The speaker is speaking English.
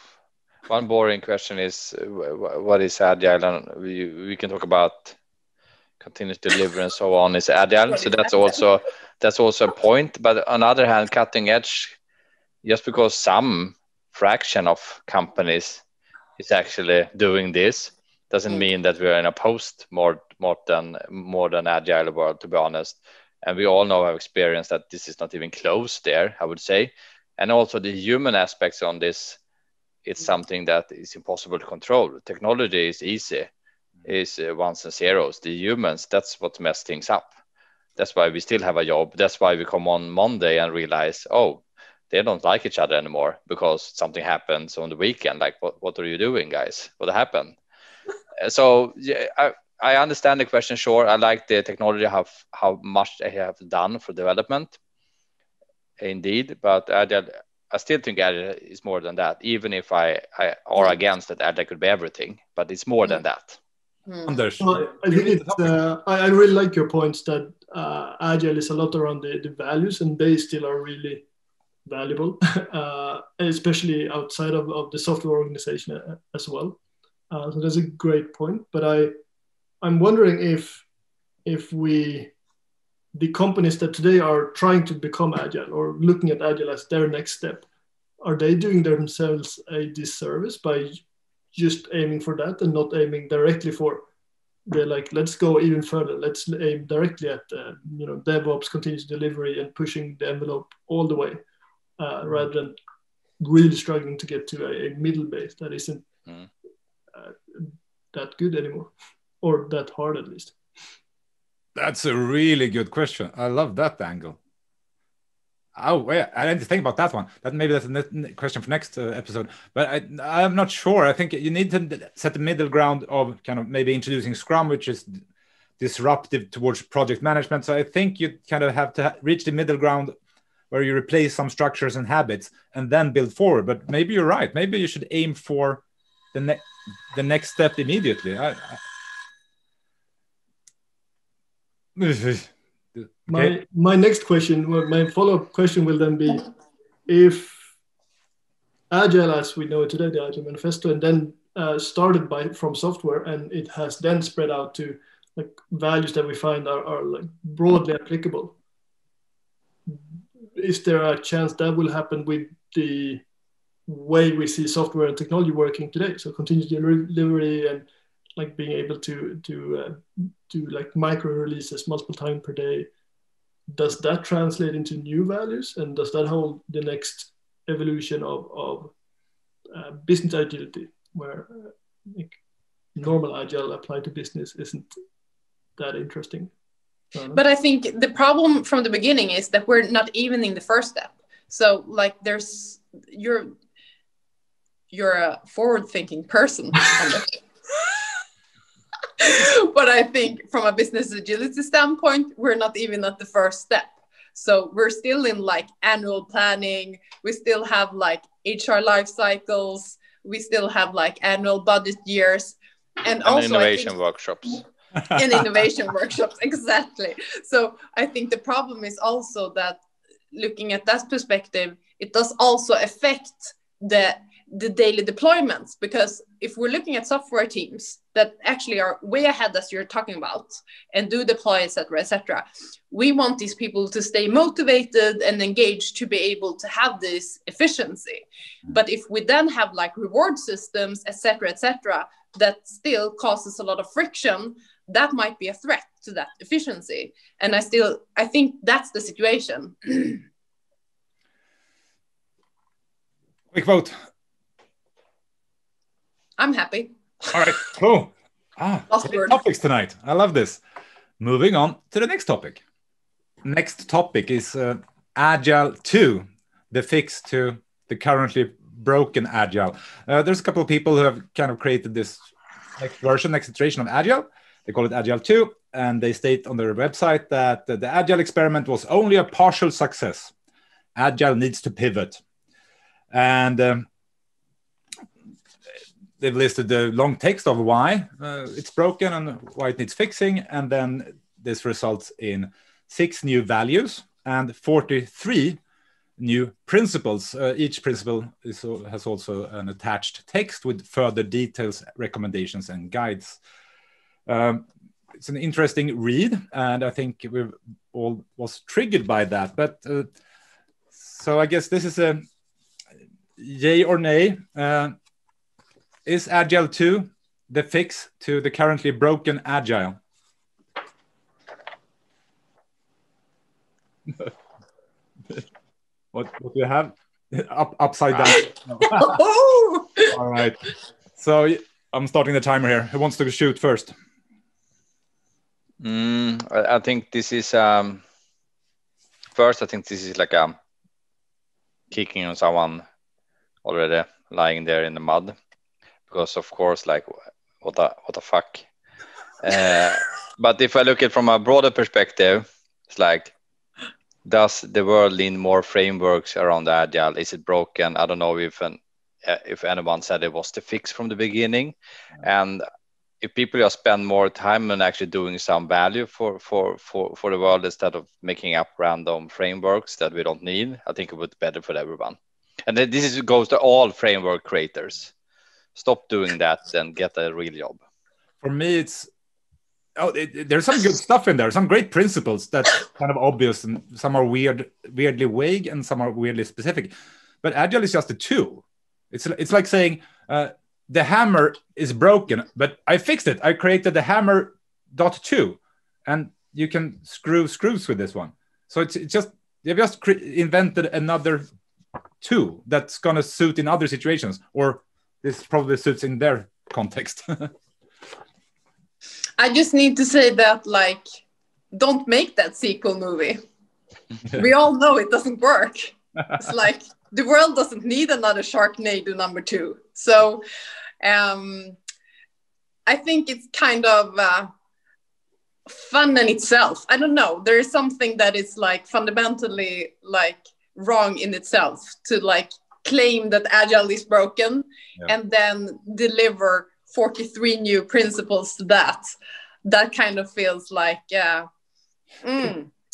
one boring question is uh, what is agile and we, we can talk about continuous delivery and so on is agile so that's also that's also a point. But on the other hand cutting edge just because some fraction of companies is actually doing this doesn't mm. mean that we're in a post more more than more than agile world to be honest. And we all know our experience that this is not even close there i would say. And also the human aspects on this it's something that is impossible to control. Technology is easy is uh, ones and zeros. The humans that's what mess things up. That's why we still have a job. That's why we come on monday and realize oh they don't like each other anymore because something happens on the weekend. Like what, what are you doing guys? What happened? So yeah I, I understand the question sure. I like the technology how how much they have done for development. Indeed but agile i still think agile is more than that even if i i are against that agile could be everything but it's more than that hmm. Anders. Well, I think it's, uh, I, I, really like your points that uh, agile is a lot around the, the values and they still are really valuable, uh, especially outside of, of the software organization uh, as well. Uh, so that's a great point. But I, I'm wondering if, if we, the companies that today are trying to become agile or looking at agile as their next step, are they doing themselves a disservice by just aiming for that and not aiming directly for they're like let's go even further. Let's aim directly at uh, you know devops continuous delivery and pushing the envelope all the way uh, rather than really struggling to get to a, a middle base that isn't mm. uh, that good anymore or that hard at least. That's a really good question. I love that angle Oh, yeah, I didn't think about that one. That maybe that's a question for next uh, episode. But I, I'm not sure. I think you need to set the middle ground of kind of maybe introducing Scrum, which is disruptive towards project management. So I think you kind of have to reach the middle ground where you replace some structures and habits and then build forward. But maybe you're right. Maybe you should aim for the next the next step immediately. I, I... Okay. My my next question, my follow up question will then be, if Agile, as we know it today, the Agile Manifesto, and then uh, started by from software, and it has then spread out to like values that we find are, are like broadly applicable is there a chance that will happen with the way we see software and technology working today? So continuous delivery and like being able to to uh, do like micro releases multiple times per day. Does that translate into new values, and does that hold the next evolution of of uh, business agility, where uh, like normal agile applied to business isn't that interesting? But I think the problem from the beginning is that we're not even in the first step. So like there's you're you're a forward thinking person. but I think from a business agility standpoint, we're not even at the first step. So we're still in like annual planning. We still have like HR life cycles. We still have like annual budget years. And, and also innovation think, workshops in innovation workshops exactly so i think the problem is also that looking at that perspective it does also affect the the daily deployments because if we're looking at software teams that actually are way ahead as you're talking about and do deploy etc etc we want these people to stay motivated and engaged to be able to have this efficiency. Mm-hmm. But if we then have like reward systems etc etc that still causes a lot of friction that might be a threat to that efficiency. And i still i think that's the situation. Quick vote i'm happy. All right cool ah topics tonight. I love this. Moving on to the next topic. Next topic is uh, agile 2 the fix to the currently broken agile. Uh, there's a couple of people who have kind of created this next version next iteration of agile. They call it Agile 2, and they state on their website that the Agile experiment was only a partial success. Agile needs to pivot. And um, they've listed the long text of why uh, it's broken and why it needs fixing. And then this results in six new values and 43 new principles. Uh, each principle is, has also an attached text with further details, recommendations, and guides. Um, it's an interesting read, and I think we all was triggered by that. But uh, so I guess this is a yay or nay. Uh, is Agile 2 the fix to the currently broken Agile? what, what do you have? Up, upside down. All right. So I'm starting the timer here. Who wants to shoot first? Mm, I, I, think this is um, first. I think this is like a um, kicking on someone already lying there in the mud, because of course, like what the what the fuck. uh, but if I look at from a broader perspective, it's like, does the world need more frameworks around the agile? Is it broken? I don't know if an, uh, if anyone said it was the fix from the beginning, and if people just spend more time on actually doing some value for, for, for, for the world instead of making up random frameworks that we don't need, I think it would be better for everyone. And this is, goes to all framework creators. Stop doing that and get a real job. For me, it's oh, it, there's some good stuff in there, some great principles that's kind of obvious, and some are weird, weirdly vague, and some are weirdly specific. But agile is just a tool. It's it's like saying. Uh, the hammer is broken, but I fixed it. I created the hammer dot two, and you can screw screws with this one. So it's, it's just they've just invented another tool that's gonna suit in other situations, or this probably suits in their context. I just need to say that, like, don't make that sequel movie. we all know it doesn't work. It's like the world doesn't need another Sharknado number two. So um, I think it's kind of uh, fun in itself. I don't know. There is something that is like fundamentally like wrong in itself to like claim that agile is broken yeah. and then deliver 43 new principles to that. That kind of feels like uh, mm,